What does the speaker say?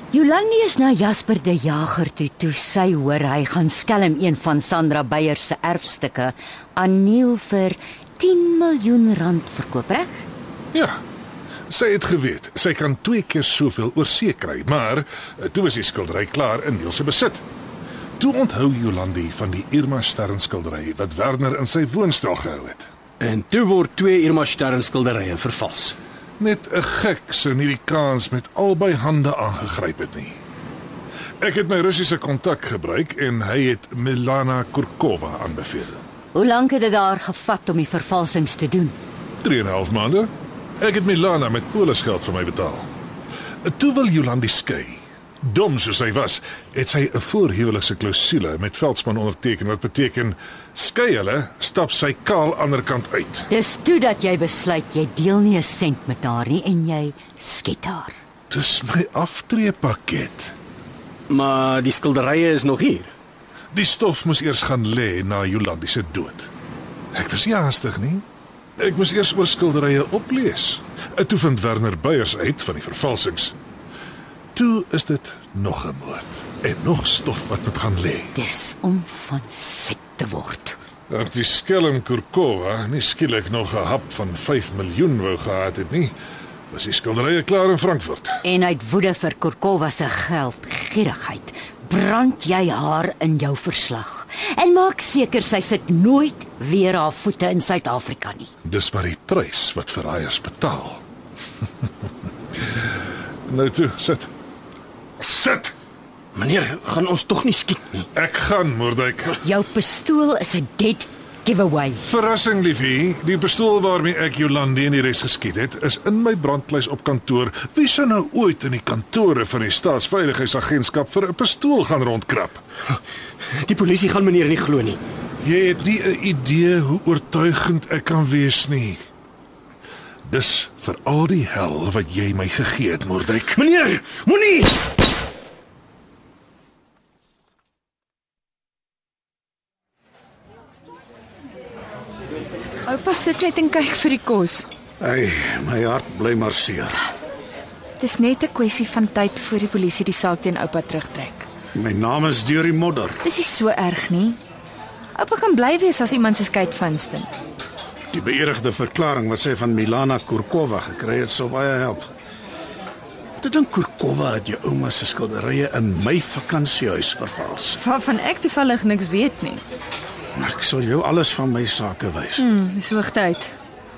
Jolandi is na Jasper die Jager toe toe sy hoor hy gaan skelm een van Sandra Beyer se erfstukke aan Neil vir 10 miljoen rand verkoop, reg? Ja. Sy het geweet sy kan twee keer soveel oor see kry, maar eh, toe was die skildery klaar in Neil se besit. Toe onthou Jolandi van die Irma Stern skildery wat Werner in sy woonstel gehou het. En toe word twee Irma Stern skilderye vervals. Net 'n gek sou nie die kans met albei hande aangegryp het nie. Ek het my Russiese kontak gebruik en hy het Milana Kurkova aanbeveel. Hoe lank het dit daar gevat om die vervalsings te doen? 3 en 'n half maande. Ek het Milana met polisgeld vir my betaal. Toe wil Jolandi skei. Dom soos sy was, het sy 'n voorhuwelikse klousule met Veldsmann onderteken wat beteken skei hulle, stap sy kaal ander kant uit. Dis toe dat jy besluit jy deel nie 'n sent met haar nie en jy skiet haar. Dis my aftreepakket. Maar die skilderye is nog hier. Die stof moes eers gaan lê na Jolandi se dood. Ek was nie haastig nie. Ek moes eers oor skilderye oplees. Ek toe vind Werner Beyers uit van die vervalsings. Toe is dit nog 'n moord en nog stof wat moet gaan lê. Dis om van siek te word. Dat die skelm Kurkova nie skielik nog 'n hap van 5 miljoen wou gehad het nie, was die skilderye klaar in Frankfurt. En uit woede vir Korkova se geld gierigheid brand jy haar in jou verslag en maak seker sy sit nooit weer haar voete in Suid-Afrika nie. Dis maar die prys wat verraaiers betaal. nou toe, sit. Sit. Meneer, gaan ons tog nie skiet nie. Ek gaan, Moordwyk. Jou pistool is 'n dead giveaway. Verrassing, liefie. Die pistool waarmee ek Jolande en die res geskiet het, is in my brandlys op kantoor. Wie sou nou ooit in die kantore van die Staatsveiligheidsagentskap vir 'n pistool gaan rondkrap? Die polisie gaan meneer nie glo nie. Jy het nie 'n idee hoe oortuigend ek kan wees nie. Dis vir al die hel wat jy my gegee het, Moordwyk. Meneer, moenie. Oupa sit net en kyk vir die kos. Hey, my hart bly maar seer. Dis net 'n kwessie van tyd voor die polisie die saak teen oupa terugtrek. My naam is deur die modder. Dis nie so erg nie. Oupa kan bly wees as iemand se skei van stem. Die beëdigde verklaring wat sy van Milana Kurkova gekry het, sou baie help. Ek dink Kurkova het jou ouma se skilderye in my vakansiehuis vervals. Waarvan ek toevallig niks weet nie. Ek sal jou alles van my sake wys. Hm, dis hoogtyd.